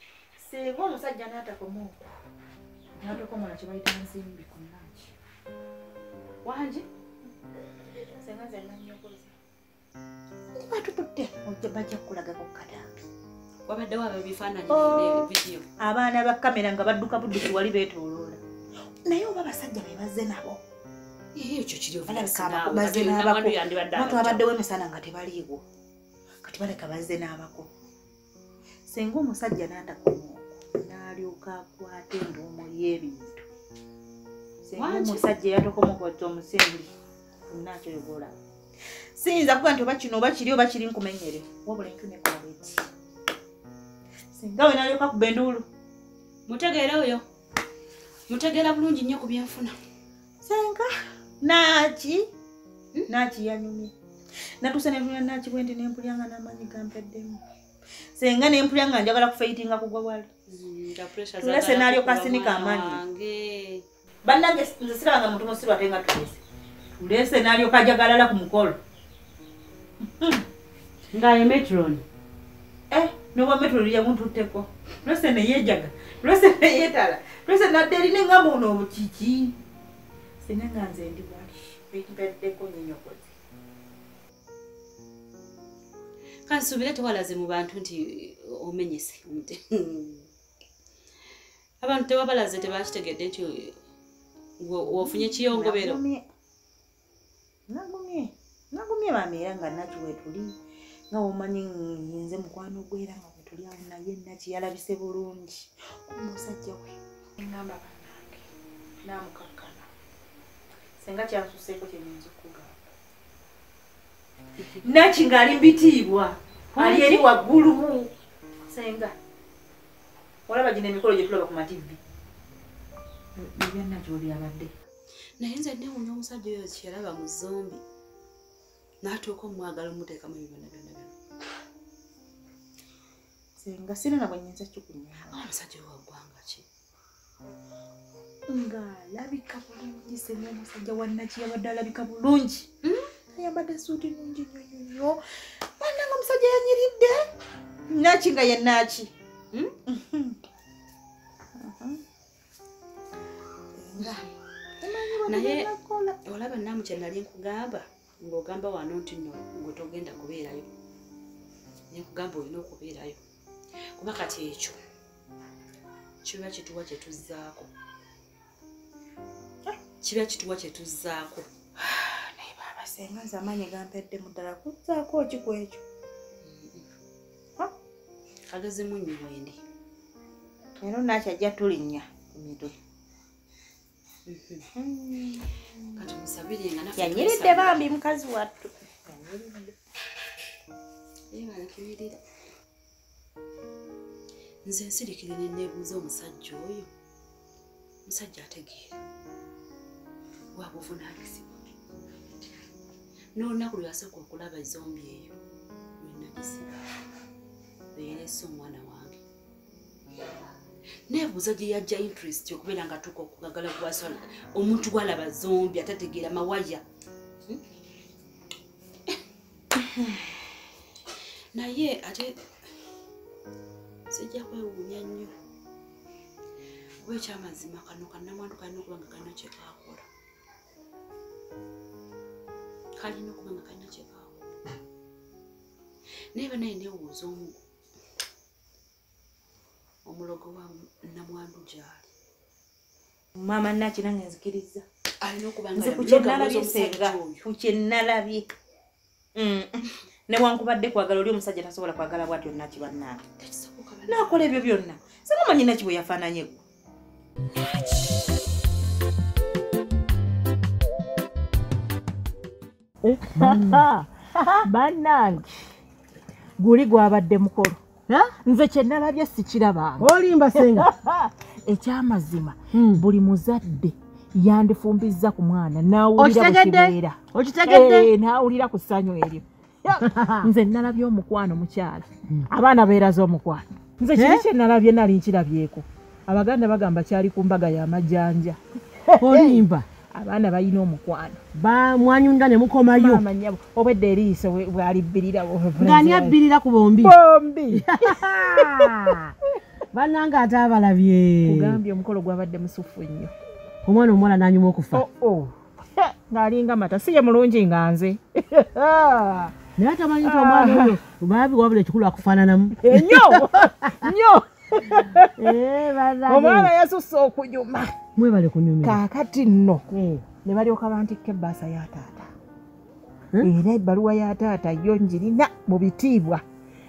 senga omusajja n'atakoma okwo n'atokomola kye bayita nsimbi ku naki. Wangi senga nze nanyokoze batutudde bajja kukulagako katambi wabaddewo abo ebifaananyi Oh. nevidiyo abaana ba kamera nga badduka budduki wali beetooloola. Naye oba basajja be bazze nabo ekyo kiri balabika bazze n'abako. batu abaddewo emisana nga tebaliiwo. Kati baleka bazze n'abako. Singa omusajja n'atakomaoko n'alyoka akwata enduumo y'ebintu. Singa omusajja eyatokomokoza omusembi nakyoyobola siyinza kuga nti oba kino oba kiri oba kiri nkumenyere wabula entunekola bweti singa we n'alyoka kuba enduulu. Mutegeera oyo. Mutegeera bulungi nnyo ku byenfuna. Senga naki? Naki yanyumye. Natuuse nentunya naki bwendi nempulyanga n'amaanyi gampeddemu senga nempulya nga njagala kufeitinga kugwa wali. Tulese n'alyoka asinika amaanyi. bannange nze sirabanga muntu musiru ate nga tulese tulese n'alyoka ajagalala ku mukolo. Ngaye metron. Eh noba metro lya muntu tteko tulese neyejaga tulese neyetala tulese nadde erina engamba ono obukiki sina nga nze ndi wali mpeddeko nyinyokozi kansuubire tewalaze mu bantu nti omenyese. Omute abantu tewabalaze tebakitegedde nti gwe ofunye kiyongobero Nagumye. nagumye. Nagumye bambeera nga naki wetuli nga womanyi nze mukwano gwera nga wetuli awo naye naki yalabise bulungi. Omusajja we engamba banange namukakkana senga kyansuseeko kyenyinza okugamba naki ngaali mbitiibwa ali eri waggulu senga. Olaba gino emikolo gye tulaba ku mativi ebyanna gyoli abadde. Naye nze newunya omusajja oyo kyeyalaba mu zombi n'atuuka omwagala omuteekamu ebyo byonna byonna byonna. Senga sina na bwenyinza kikunyamba omusajja oyo waggwanga ki ng'alabika bulungi senga omusajja wannaki yabadde alabika bulungi. Ayambadde suuti nungi nyonyonyo wannanga omusajja yanyiridde. Naki nga ye naki? Naye olaba naamu kye nali nkugamba ng'ogamba wano nti no gwe togenda kubeerayo. Nenkugamba olina okubeerayo. Kuba kati ekyo kiba kituwa kyetuzzaako kiba kituwa kyetuzzaako naye baaba senga nze amaanyi gampedde mu ddala kuzzaako ki ku ekyo? Kagezi munnyo wendi eno naki ajja tulinnya ku mitwe. Naffe yanyiridde bambi mukazi wattu. Yanyiridde nze nsirikire ne neebuuza omusajja oyo. Musajja ategeera wabuvunaanyizibwa n'olunaku lwe yasooka okulaba ezombi eyo lwenagisiba lweyerese omwana wange. Neebuuza gye yajja interest okubeera nga tuka okugagala gwasala omuntu gwalaba zombi atategeera mawaya. Naye ate sijja kwewuunya nnyo kuba ekyamazima kano kannamwandu kalina okuba nga kalina kyekakola kalina okuba nga kalina kyekakola naye banaye neewuuza omu omulogo wa namwandu gyali maama naki nange nzikiriza nze ku nga kyenalabye senga ku kyenalabye newankubadde kwagala oli omusajja tasobola kwagala bwatyo naki bannange tekisoboka bana- naakola ebyo byonna. Singa manyi naki bwe yafaananye gwe? Bannange guli gwabadde mukolo. Nze kyenalabye sikirabanga olimba senga. Ekyamazima Hmm. buli muzadde yandifumbizza ku mwana nawulira okitegedde? Eh, nawulira ku ssanyu eryo. Nze nalabye omukwano mukyala. Abaana beeraze omukwano nze kiri Eh? kye nalabye nali nkirabyeko. Abaganda bagamba kyali ku mbaga y'amajjanja olimba abaana balina omukwano. Bamwanyunda ne mukomayo. Obwedde eriiso bwalibbirira ng'ani abbirira ku bombi? Bombi! Bannange ate abalabye. Kugambye omukolo gwabadde musufu nnyo. Omwana omuwala nanyuma okufa. Oh, oh. Ng'alinga mata. Si ye mulungi nga nze naye atamanyi nti omwana oyo baabi wabula ekikulu akufaananamu. Ennyo nnyo Eh, bannange. omwana yasusse okujuma mwebale kunyumira. Kaakati nno Eh, ne balyoka bantikka ebbaasa ya taata. Era ebbaluwa ya taata yo njirina mu bitiibwa.